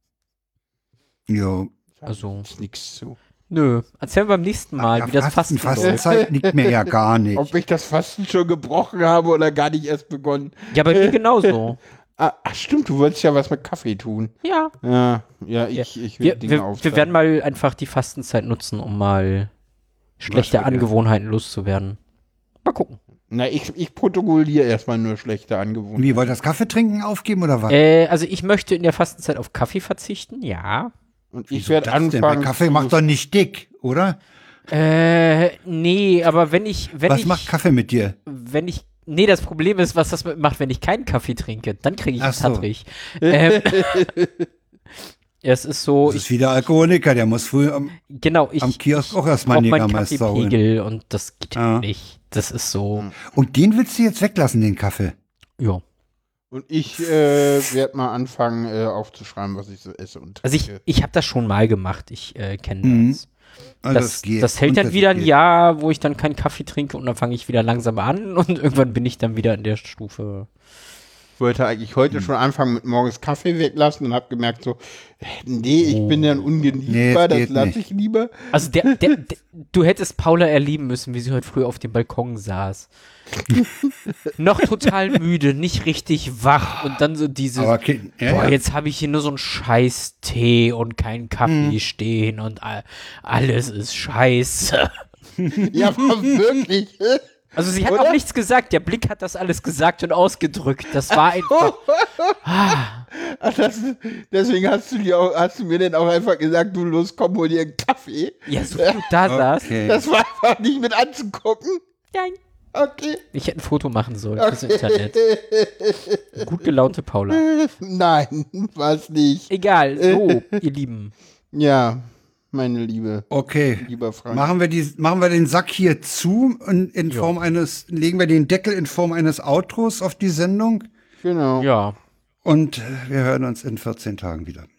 Jo. Also, Ist nix zu. nö. Erzählen wir beim nächsten Mal, Ja, wie das Fasten, läuft. Fastenzeit liegt mir ja gar nicht. Ob ich das Fasten schon gebrochen habe oder gar nicht erst begonnen. Ja, bei mir genauso. Ah, ach stimmt, du wolltest ja was mit Kaffee tun. Ja. Ja, ja, ich, ich will Wir, Dinge wir, wir aufschreiben. werden mal einfach die Fastenzeit nutzen, um mal schlechte Angewohnheiten loszuwerden. Mal gucken. Na, ich, ich protokolliere erstmal nur schlechte Angewohnheiten. Wie, wollt ihr das Kaffeetrinken aufgeben oder was? Äh, also ich möchte in der Fastenzeit auf Kaffee verzichten, ja. Und ich Wieso werde das denn? Weil anfangen. Kaffee macht doch nicht dick, oder? Äh, nee, aber wenn ich, wenn Was ich, Oh, macht Kaffee mit dir? wenn ich, nee, das Problem ist, was das mit- macht, wenn ich keinen Kaffee trinke, dann kriege ich Ach es so. tattrig. Ähm, es ist so, Das ich, ist wieder Alkoholiker, der muss früh am, genau, ich, am Kiosk ich auch erstmal brauch meinen Jägermeister holen. Ah. Kaffeepegel und das geht Ja. nicht. Das ist so, Und den willst du jetzt weglassen, den Kaffee? ja. Und ich äh, werde mal anfangen äh, aufzuschreiben, was ich so esse. Und Also ich, trinke. ich habe das schon mal gemacht, ich äh, kenne Mhm. das. Also Das, das hält dann Und wieder ein geht. Jahr, wo ich dann keinen Kaffee trinke und dann fange ich wieder langsam an und irgendwann bin ich dann wieder in der Stufe. wollte eigentlich heute Hm. schon anfangen mit morgens Kaffee weglassen und habe gemerkt so, äh, nee, ich bin dann Oh. Nee, ungenießbar, es das geht lasse nicht. ich lieber. Also der, der, der, du hättest Paula erleben müssen, wie sie heute früh auf dem Balkon saß. Noch total müde, nicht richtig wach und dann so dieses, Aber okay, ja, boah, ja. jetzt habe ich hier nur so einen scheiß Tee und keinen Kaffee Mhm. stehen und all, alles ist scheiße. Ja, aber wirklich. Also sie hat Oder? auch nichts gesagt, der Blick hat das alles gesagt und ausgedrückt. Das war einfach, Ach, das, deswegen hast du, dir auch, hast du mir dann auch einfach gesagt, du los, komm, hol dir einen Kaffee. ja, so wie du da saß. Okay. Das war einfach nicht mit anzugucken. Nein. Okay. Ich hätte ein Foto machen sollen fürs Internet. Gut gelaunte Paula. Nein, was nicht. Egal, so, ihr Lieben. Ja, meine Liebe, okay. lieber Frank. Machen wir, die, machen wir den Sack hier zu und in Form eines, legen wir den Deckel in Form eines Outros auf die Sendung Genau. Ja. und äh, wir hören uns in 14 Tagen wieder.